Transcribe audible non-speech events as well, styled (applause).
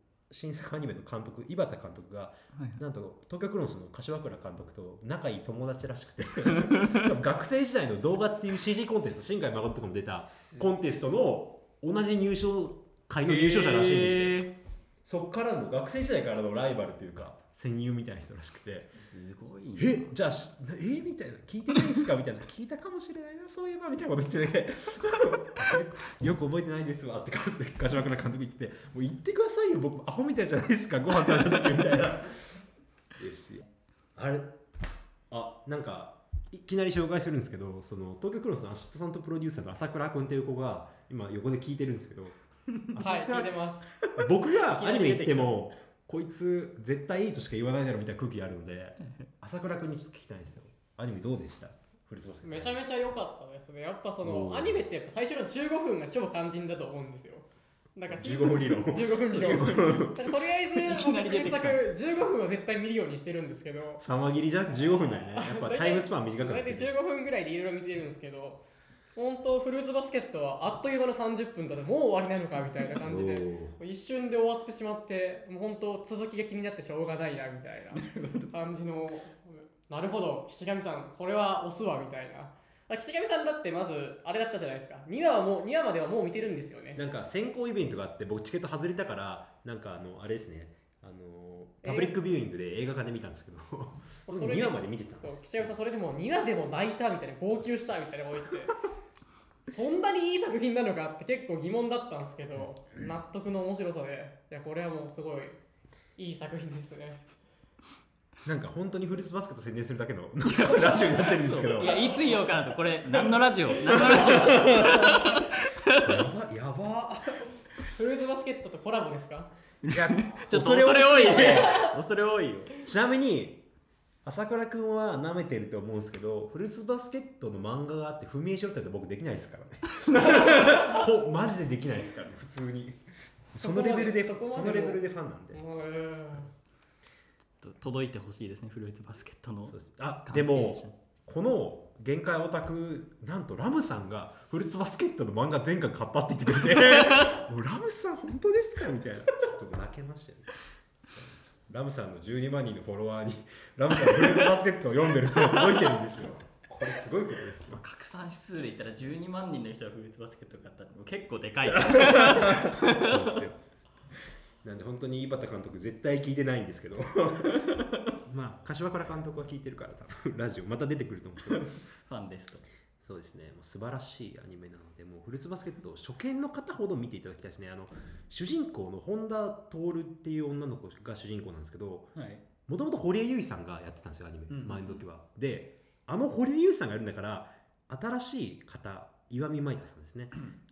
新作アニメの監督、井端監督が、うはいなんと東京クロノスの柏倉監督と仲いい友達らしくてしかも学生時代の動画っていう CG コンテンツ新海誠とかも出たコンテストの同じ入賞会の優勝者らしいんですよ、そっからの学生時代からのライバルというか戦友みたいな人らしくてすごいなえじゃあしえみたいな聞いてないんですかみたいな聞いたかもしれないなそういえばみたいなこと言って (laughs) てよく覚えてないですわって感じで柏倉監督言っててもう言ってくださいよ僕もアホみたいじゃないですかご飯食べた時みたいなですよあれあなんかいきなり紹介するんですけどその東京クロスのアシスタントプロデューサーの朝倉君っていう子が今横で聞いてるんです (laughs) けどはい、聞いてます。僕がアニメ行ってもこいつ絶対いいとしか言わないだろうみたいな空気があるので朝倉君にちょっと聞きたいんですよアニメどうでしたフルーツバスケットめちゃめちゃ良かったですね。やっぱそおのーアニメってやっぱ最初の15分が超肝心だと思うんですよ。なんか15分理論15分理論。なんかとりあえずきな僕り出て新きた作15分は絶対見るようにしてるんですけど、さま切りじゃ15分だ (laughs) よねやっぱタイムスパン短くな大って体る15分ぐらいでいろいろ見てるんですけど、本当フルーツバスケットはあっという間の30分だともう終わりなのかみたいな感じで。一瞬で終わってしまってもう本当続きが気になってしょうがないなみたいな感じのなるほど岸上さんこれは押すわみたいなあ岸上さんだってまずあれだったじゃないですか2話はもう2話まではもう見てるんですよねなんか選考イベントがあって僕チケット外れたからなんかあのあれですねあのパブリックビューイングで映画館で見たんですけど (laughs) それで2話まで見てたんでそうす岸上さんそれでも2話でも泣いたみたいな号泣したみたいなこと言ってそんなにいい作品なのかって結構疑問だったんですけど納得の面白さでいやこれはもうすごいいい作品ですねなんか本当にフルーツバスケット宣伝するだけの (laughs) なんかラジオになってるんですけどいややいつ言おうかなとこれ何のラジオ何のラジオばやばフルーツバスケットとコラボですかいや (laughs) ちょっと恐れ多いね (laughs) 恐れ多いよちなみに朝倉くんは舐めてると思うんですけどフルーツバスケットの漫画があって踏み絵しろって僕できないです (laughs) からねほマジでできないですからね普通にそそこまのでレベルでそそこまでのレベルでファンなんでうーんと届いてほしいですねフルーツバスケットのそうですあ関係者でもこの限界オタクなんとラムさんがフルーツバスケットの漫画全巻買ったって言ってくれて (laughs) もうラムさん本当ですかみたいなちょっと泣けましたよねラムさんの12万人のフォロワーにラムさんのフルーツバスケットを読んでるって覚えてるんですよこれすごいことですよまあ、拡散指数で言ったら12万人の人がフルーツバスケット買ったってもう結構でかいそうですよなんで本当に井端監督絶対聞いてないんですけど (laughs) まあ柏倉監督は聞いてるから多分ラジオまた出てくると思うけどファンですとそうですね、もう素晴らしいアニメなので、もうフルーツバスケットを初見の方ほど見ていただきたいですね、あの主人公の本田徹っていう女の子が主人公なんですけど、はいもともと堀江由衣さんがやってたんですよ、アニメ、うん前の時は。で、あの堀江由衣さんがやるんだから、新しい方、岩見舞香さんですね、